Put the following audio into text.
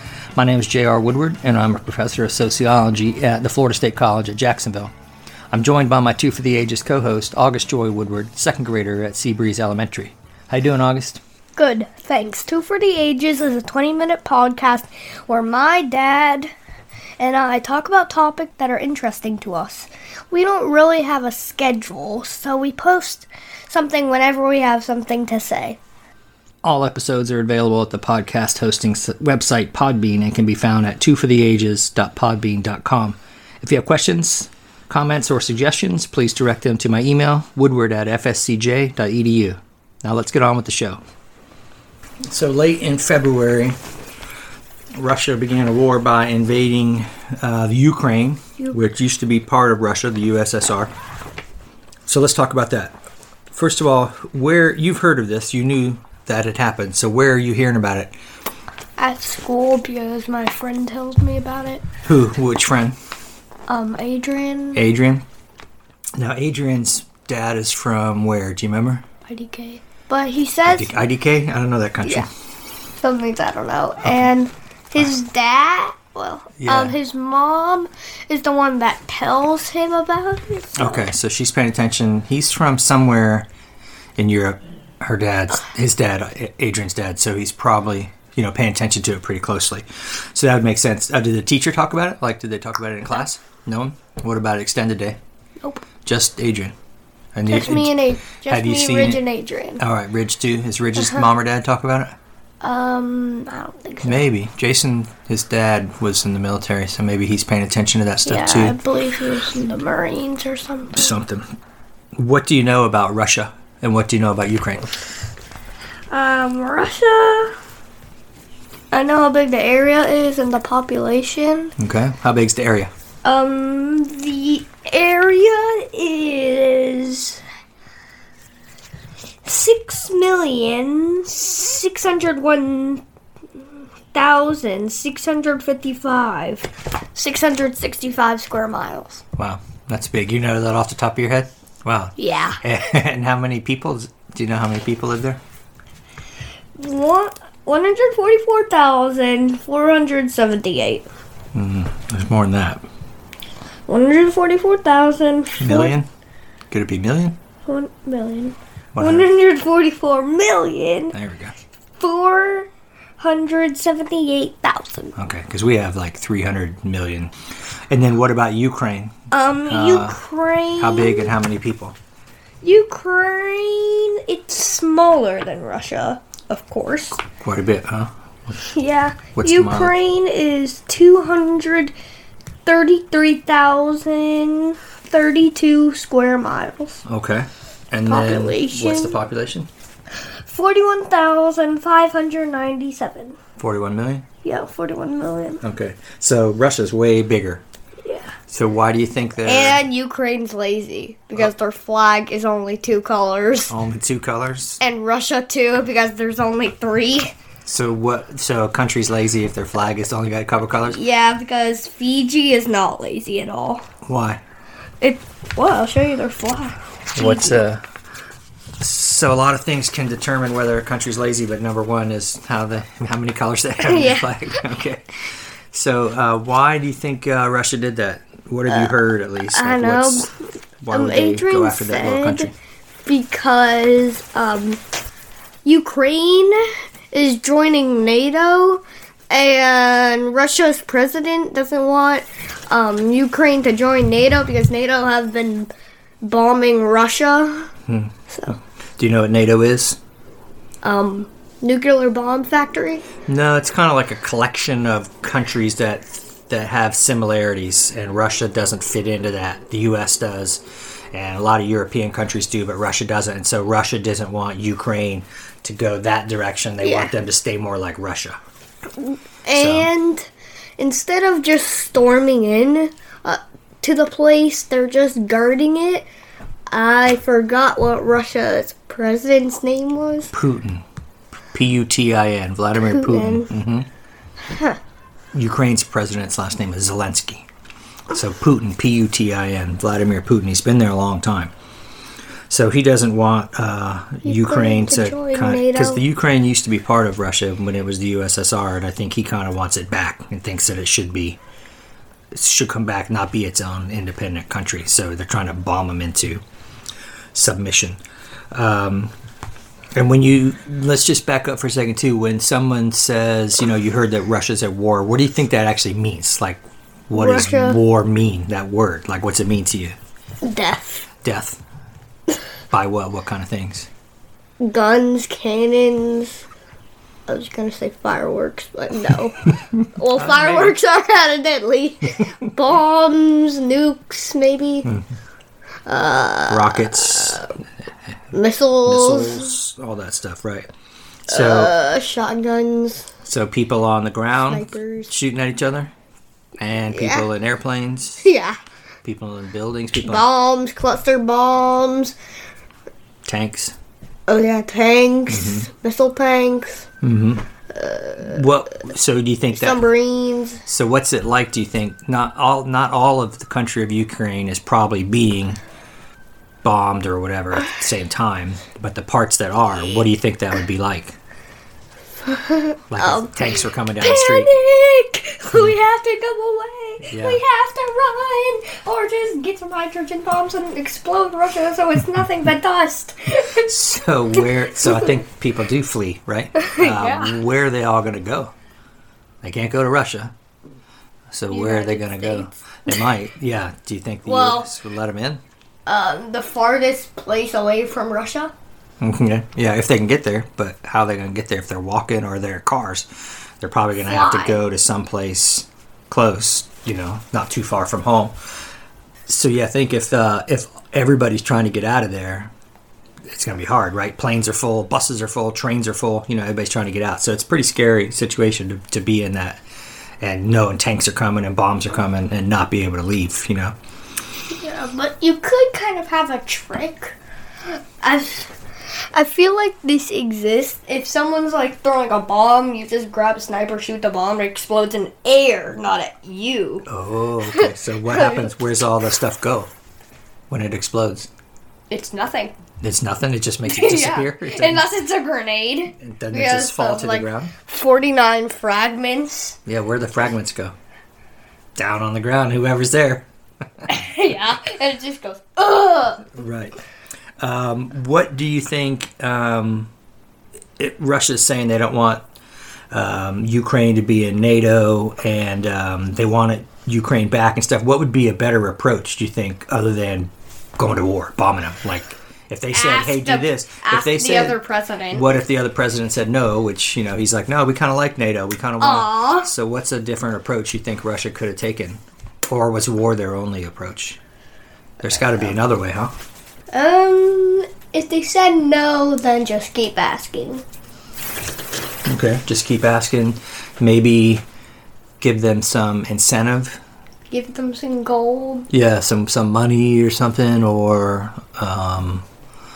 My name is J.R. Woodward, and I'm a professor of sociology at the Florida State College at Jacksonville. I'm joined by my Two for the Ages co host, August Joy Woodward, second grader at Seabreeze Elementary. How you doing, August? Good, thanks. Two for the Ages is a 20 minute podcast where my dad and I talk about topics that are interesting to us. We don't really have a schedule, so we post something whenever we have something to say. All episodes are available at the podcast hosting s- website Podbean and can be found at twofortheages.podbean.com. If you have questions, comments, or suggestions, please direct them to my email, woodward at fscj.edu. Now let's get on with the show. So late in February, Russia began a war by invading uh, the Ukraine, which used to be part of Russia, the USSR. So let's talk about that. First of all, where you've heard of this, you knew that it happened. So where are you hearing about it? At school, because my friend told me about it. Who? Which friend? Um, Adrian, Adrian. Now Adrian's dad is from where? Do you remember? IDK. But he says IDK? I don't know that country. Yeah. some things I don't know. And his dad, well, Yeah. um, his mom is the one that tells him about it. so- Okay, so she's paying attention. He's from somewhere in Europe. Her dad's his dad, A- Adrian's dad. So he's probably you know paying attention to it pretty closely. So that would make sense. Uh, did the teacher talk about it? Like, did they talk about it in class? No one. What about extended day? Nope. Just Adrian. And Just you, me and Adrian. Just Have you me, seen Ridge, it? and Adrian. All right, Ridge too. Has Ridge's mom or dad talk about it? Um, I don't think so. Maybe Jason, his dad was in the military, so maybe he's paying attention to that Yeah, stuff I too. believe he was in the Marines or something. Something. What do you know about Russia and what do you know about Ukraine? Um, Russia. I know how big the area is and the population. Okay, how big's the area? Um, the area is six million six hundred one thousand six hundred fifty-five, six hundred sixty-five square miles. Wow, that's big. You know that off the top of your head? Wow. Yeah. And how many people? Do you know how many people live there? One hundred forty-four thousand four hundred seventy-eight. There's more than that. One hundred forty-four thousand Million? Could it be million? One million. One One hundred. hundred forty-four million There we go. four hundred seventy-eight thousand. Okay, because we have like 300 million. And then what about Ukraine? Um, Ukraine. Uh, How big and how many people? Ukraine. It's smaller than Russia, of course. Quite a bit, huh? Yeah. What's the mile? Ukraine is two hundred thirty-three thousand thirty-two square miles. Okay. And then what's the population? Population. Forty-one thousand five hundred ninety-seven. 41 million? Yeah, forty-one million. Okay. So Russia's way bigger. Yeah. So why do you think they're And Ukraine's lazy because their flag is only two colors. only two colors? And Russia too because there's only three. So what? So a country's lazy if their flag is only got a couple colors? Yeah, because Fiji is not lazy at all. Why? It well, I'll show you their flag. What's uh? So a lot of things can determine whether a country's lazy, but number one is how the how many colors they have in Yeah. the flag. Okay. So uh, why do you think uh, Russia did that? What have you heard at least? Uh, I know. what's- Why Um, would they go Adrian after that little said- country? Because um Ukraine is joining NATO and Russia's president doesn't want um Ukraine to join NATO because NATO have been bombing Russia. So Do you know what NATO is? um nuclear bomb factory. No, it's kind of like a collection of countries that that have similarities, and Russia doesn't fit into that. The U.S. does, and a lot of European countries do, but Russia doesn't. And so Russia doesn't want Ukraine to go that direction. They want Yeah. them to stay more like Russia. And instead of just storming in uh, to the place, they're just guarding it. I forgot what Russia's president's name was. Putin, P U T I N, Vladimir Putin. Putin. Mm-hmm. hmm Ukraine's president's last name is Zelensky. So Putin, P U T I N, Vladimir Putin. He's been there a long time. So he doesn't want uh, Ukraine Ukraine to to join because NATO. the Ukraine used to be part of Russia when it was the USSR, and I think he kind of wants it back and thinks that it should be it should come back, not be its own independent country. So they're trying to bomb him into submission. Um, and when you let's just back up for a second too. When someone says, you know, you heard that Russia's at war, what do you think that actually means? Like, what Russia- does war mean? That word, like, what's it mean to you? Death. Death by what? What kind of things? Guns, cannons. I was gonna say fireworks, but no. well, fireworks are kind of deadly. Bombs, nukes, maybe. Hmm. Rockets, Uh, Missiles, missiles, all that stuff, right? So, Uh, shotguns. so people on the ground Snipers. shooting at each other, and people in airplanes, Yeah. people in buildings, people in Bombs, cluster bombs. tanks. Oh, yeah, tanks, Mm-hmm. missile tanks, What? So do you think that? submarines. So what's it like? Do you think not all not all of the country of Ukraine is probably being bombed or whatever at the same time, but the parts that are, what do you think that would be like? Like if Um, tanks were coming down the street. Panic! We have to go away. Yeah. We have to run, or just get some hydrogen bombs and explode Russia so it's nothing but dust. So where? So I think people do flee, right? Uh, Yeah. Where are they all going to go? They can't go to Russia. So where are they going to United go? They might. Yeah. Do you think the Well- U.S. would let them in? um, the farthest place away from Russia. Yeah, yeah, if they can get there, but how are they going to get there if they're walking or their cars? They're probably going to have to Fly. go to someplace close, you know, not too far from home. So yeah, I think if uh, if everybody's trying to get out of there, it's going to be hard, right? Planes are full, buses are full, trains are full. You know, everybody's trying to get out, so it's a pretty scary situation to, to be in that, and knowing tanks are coming and bombs are coming, and not be able to leave. You know, Yeah, Uh, but you could kind of have a trick. I, I feel like this exists. If someone's like throwing a bomb, you just grab a sniper, shoot the bomb, it explodes in air, not at you. Oh, okay. So what happens? Where's all the stuff go when it explodes? It's nothing. It's nothing. It just makes it disappear. It doesn't, Unless it's a grenade. it doesn't yeah, just fall so, to like- the ground. 49 fragments. Yeah, where the fragments go? Down on the ground. Whoever's there. yeah, and it just goes, ugh! Right. Um, what do you think? Um, it, Russia's saying they don't want um, Ukraine to be in NATO, and um, they want it, Ukraine back and stuff. What would be a better approach? Do you think, other than going to war, bombing them? Like if they said, "Hey, do this," if they the said, other president. What if the other president said no, which, you know, he's like, no, we kind of like NATO. We kind of want Aw. to. So, what's a different approach you think Russia could have taken? Or was war their only approach? There's got to be another way, huh? Um, if they said no, then just keep asking. Okay. Just keep asking. Maybe give them some incentive. Give them some gold. Yeah, some, some money or something, or um,